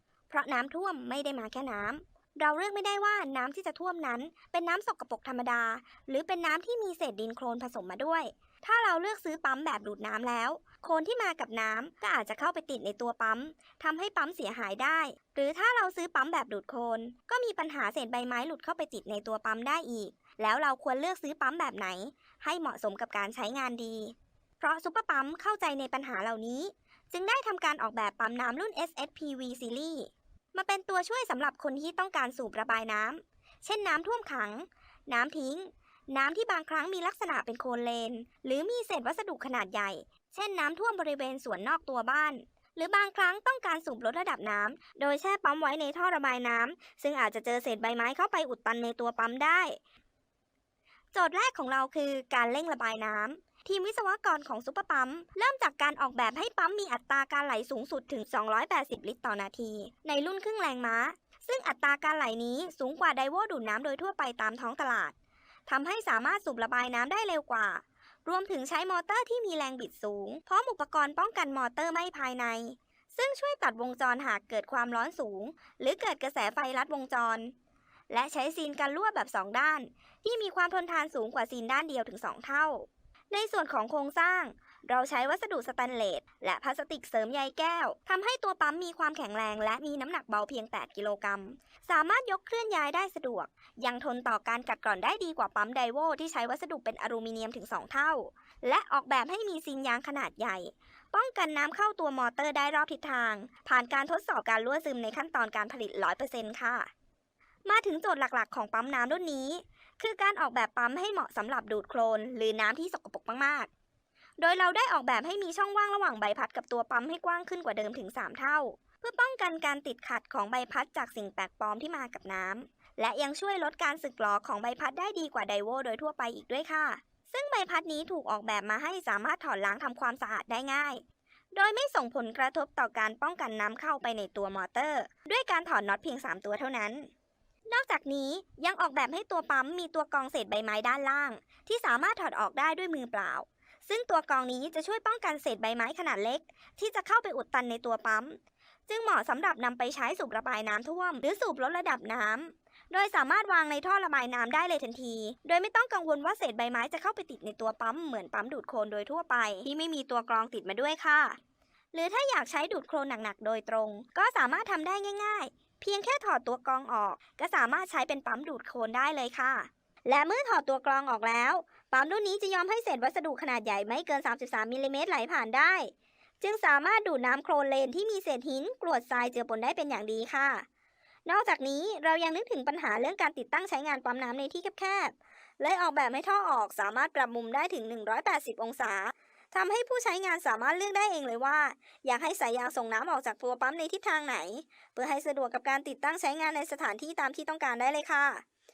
เพราะน้ำท่วมไม่ได้มาแค่น้ำ เราเลือกไม่ได้ว่าน้ำที่จะท่วมนั้น เป็นน้ำสกปรกธรรมดา หรือเป็นน้ำที่มีเศษดินโคลนผสมมาด้วย ถ้าเราเลือกซื้อปั๊มแบบดูดน้ำแล้ว โคลนที่มากับน้ำก็อาจจะเข้าไปติดในตัวปั๊มทำให้ปั๊มเสียหายได้ หรือถ้าเราซื้อปั๊มแบบดูดโคลนก็มีปัญหาเศษใบไม้หลุดเข้าไปติดในตัวปั๊มได้อีก แล้วเราควรเลือกซื้อปั๊มแบบไหน ให้เหมาะสมกับการใช้งานดี เพราะซุปเปอร์ปั๊มเข้าใจในปัญหาเหล่านี้ จึงได้ทำการออกแบบปั๊มน้ำรุ่น SSPV Series มาเป็นตัวช่วยสำหรับคนที่ต้องการสูบระบายน้ำ เช่นน้ำท่วมขัง น้ำทิ้ง น้ำที่บางครั้งมีลักษณะเป็นโคลนเลน หรือมีเศษวัสดุขนาดใหญ่ เช่นน้ำท่วมบริเวณสวนนอกตัวบ้าน หรือบางครั้งต้องการสูบลดระดับน้ำ โดยแช่ปั๊มไว้ในท่อระบายน้ำ ซึ่งอาจจะเจอเศษใบไม้เข้าไปอุดตันในตัวปั๊มได้ โจทย์แรกของเราคือการเร่งระบายน้ำ ทีมวิศวกรของซุปเปอร์ปั๊ม เริ่มจากการออกแบบให้ปั๊มมีอัตราการไหลสูงสุดถึง 280 ลิตรต่อนาที ในรุ่นครึ่งแรงม้า ซึ่งอัตราการไหลนี้สูงกว่าไดโวดูดน้ำโดยทั่วไปตามท้องตลาดทำให้สามารถสูบระบายน้ำได้เร็วกว่า รวมถึงใช้มอเตอร์ที่มีแรงบิดสูง พร้อมอุปกรณ์ป้องกันมอเตอร์ไม้ภายใน ซึ่งช่วยตัดวงจรหากเกิดความร้อนสูง หรือเกิดกระแสไฟลัดวงจร และใช้ซีนกันรั่วแบบ 2 ด้าน ที่มีความทนทานสูงกว่าซีนด้านเดียวถึง 2 เท่า ในส่วนของโครงสร้าง เราใช้วัสดุสแตนเลสและพลาสติกเสริมใยแก้วทำให้ตัวปั๊มมีความแข็งแรง และมีน้ำหนักเบาเพียง 8 กิโลกรัม สามารถยกเคลื่อนย้ายได้สะดวก ยังทนต่อการกัดกร่อนได้ดีกว่าปั๊มไดโวที่ใช้วัสดุเป็นอลูมิเนียมถึง 2 เท่า และออกแบบให้มีซีนยางขนาดใหญ่ป้องกันน้ำเข้าตัวมอเตอร์ได้รอบทิศทาง ผ่านการทดสอบการรั่วซึมในขั้นตอนการผลิต 100%ค่ะ มาถึงโจทย์หลักๆ ของปั๊มน้ำรุ่นนี้ คือการออกแบบปั๊มให้เหมาะสำหรับดูดโคลน หรือน้ำที่สกปรกมากๆ โดยเราได้ออกแบบให้มีช่องว่างระหว่างใบพัดกับตัวปั๊มให้กว้างขึ้นกว่าเดิมถึง 3 เท่า เพื่อป้องกันการติดขัดของใบพัดจากสิ่งแปลกปลอมที่มากับน้ำและยังช่วยลดการสึกหรอของใบพัดได้ดีกว่าไดโวโดยทั่วไปอีกด้วยค่ะ ซึ่งใบพัดนี้ถูกออกแบบมาให้สามารถถอดล้างทำความสะอาดได้ง่ายโดยไม่ส่งผลกระทบต่อการป้องกันน้ำเข้าไปในตัวมอเตอร์ ด้วยการถอดน็อตเพียง 3 ตัวเท่านั้น นอกจากนี้ยังออกแบบให้ตัวปั๊มมีตัวกรองเศษใบไม้ด้านล่าง ที่สามารถถอดออกได้ด้วยมือเปล่า ซึ่งตัวกรองนี้จะช่วยป้องกันเศษใบไม้ขนาดเล็ก ที่จะเข้าไปอุดตันในตัวปั๊ม จึงเหมาะสำหรับนำไปใช้สูบระบายน้ำท่วม หรือสูบลดระดับน้ำโดยสามารถวางในท่อระบายน้ำได้เลยทันที โดยไม่ต้องกังวลว่าเศษใบไม้จะเข้าไปติดในตัวปั๊มเหมือนปั๊มดูดโคลนโดยทั่วไป ที่ไม่มีตัวกรองติดมาด้วยค่ะ หรือถ้าอยากใช้ดูดโคลนหนักๆ โดยตรง ก็สามารถทำได้ง่ายๆ เพียงแค่ถอดตัวกรองออก ก็สามารถใช้เป็นปั๊มดูดโคลนได้เลยค่ะ และเมื่อถอดตัวกรองออกแล้ว ปั๊มรุ่นนี้จะยอมให้เศษวัสดุขนาดใหญ่ไม่เกิน 33มิลลิเมตรไหลผ่านได้ จึงสามารถดูดน้ำโคลนเลนที่มีเศษหินกรวดทรายเจือปนได้เป็นอย่างดีค่ะ นอกจากนี้เรายังนึกถึงปัญหาเรื่องการติดตั้งใช้งานปั๊มน้ำในที่แคบๆเลยออกแบบให้ท่อออกสามารถปรับมุมได้ถึง 180 องศา ทำให้ผู้ใช้งานสามารถเลือกได้เองเลยว่า อยากให้สายยางส่งน้ำออกจากตัวปั๊มในทิศทางไหน เพื่อให้สะดวกกับการติดตั้งใช้งานในสถานที่ตามที่ต้องการได้เลยค่ะ